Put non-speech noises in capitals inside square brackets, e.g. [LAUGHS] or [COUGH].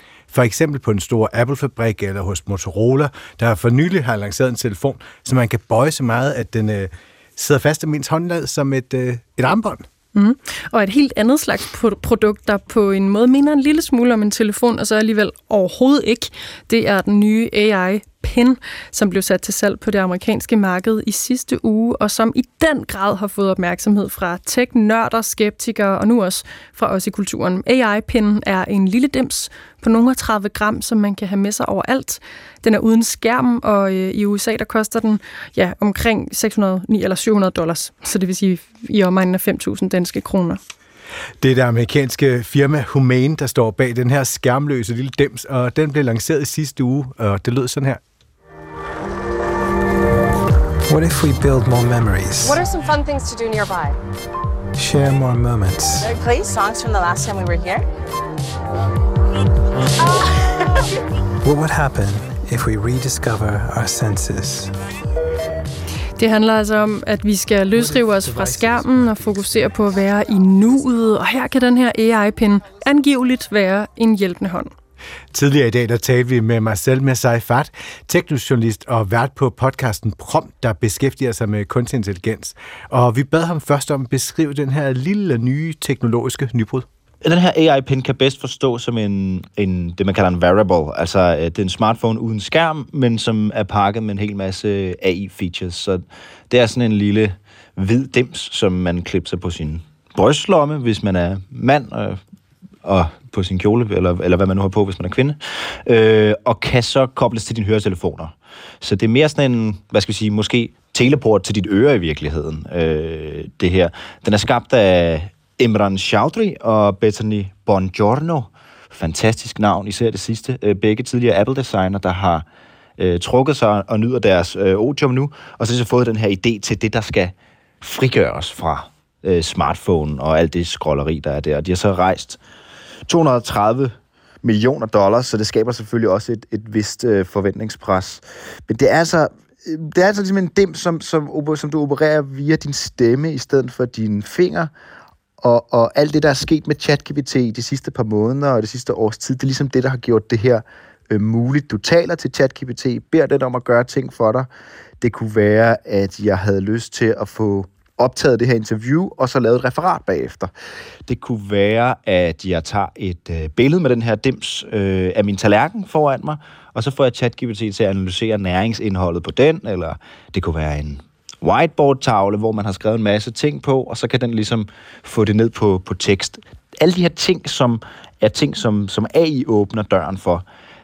For eksempel på en stor Apple-fabrik eller hos Motorola, der for nylig har lanceret en telefon, så man kan bøje så meget, at den øh, sidder fast i min håndlad som et, øh, et armbånd. Mm. Og et helt andet slags produkt, der på en måde minder en lille smule om en telefon, og så alligevel overhovedet ikke, det er den nye AI Pin, som blev sat til salg på det amerikanske marked i sidste uge, og som i den grad har fået opmærksomhed fra tech-nørder, skeptikere og nu også fra os i kulturen. AI-Pin er en lille dims på nogle 30 gram, som man kan have med sig overalt. Den er uden skærm, og øh, i USA der koster den ja, omkring 600 eller 700 dollars, så det vil sige i omegnen af 5.000 danske kroner. Det er det amerikanske firma Humane, der står bag den her skærmløse lille dims, og den blev lanceret i sidste uge, og det lød sådan her. What if we build more memories? What are some fun things to do nearby? Share more moments. Uh, play songs from the last time we were here. [LAUGHS] what would happen if we rediscover our senses? Det handler altså om, at vi skal løsrive os fra skærmen og fokusere på at være i nuet, og her kan den her AI-pin angiveligt være en hjælpende hånd. Tidligere i dag, der talte vi med Marcel Messai Fat, teknojournalist og vært på podcasten Prom, der beskæftiger sig med kunstig intelligens. Og vi bad ham først om at beskrive den her lille nye teknologiske nybrud. Den her AI-pin kan bedst forstås som en, en, det, man kalder en wearable. Altså, øh, det er en smartphone uden skærm, men som er pakket med en hel masse AI-features. Så det er sådan en lille hvid dims, som man klipser på sin brystlomme, hvis man er mand, øh, og, og på sin kjole, eller, eller hvad man nu har på, hvis man er kvinde, øh, og kan så kobles til dine høretelefoner. Så det er mere sådan en, hvad skal vi sige, måske teleport til dit øre i virkeligheden, øh, det her. Den er skabt af Imran Chaudhry og Bethany Bongiorno. Fantastisk navn, især det sidste. Øh, begge tidligere Apple-designer, der har øh, trukket sig og nyder deres øh, otium nu, og så har fået den her idé til det, der skal frigøres fra øh, smartphone og alt det scrolleri, der er der. Og de har så rejst 230 millioner dollars, så det skaber selvfølgelig også et, et vist øh, forventningspres. Men det er altså det er altså ligesom en dem, som, som, som du opererer via din stemme i stedet for dine fingre. Og, og alt det, der er sket med ChatGPT de sidste par måneder og det sidste års tid, det er ligesom det, der har gjort det her øh, muligt. Du taler til ChatGPT, beder den om at gøre ting for dig. Det kunne være, at jeg havde lyst til at få optaget det her interview, og så lavet et referat bagefter. Det kunne være, at jeg tager et øh, billede med den her dims øh, af min tallerken foran mig, og så får jeg ChatGPT til at analysere næringsindholdet på den, eller det kunne være en whiteboard-tavle, hvor man har skrevet en masse ting på, og så kan den ligesom få det ned på, på tekst. Alle de her ting, som er ting, som, som AI åbner døren for,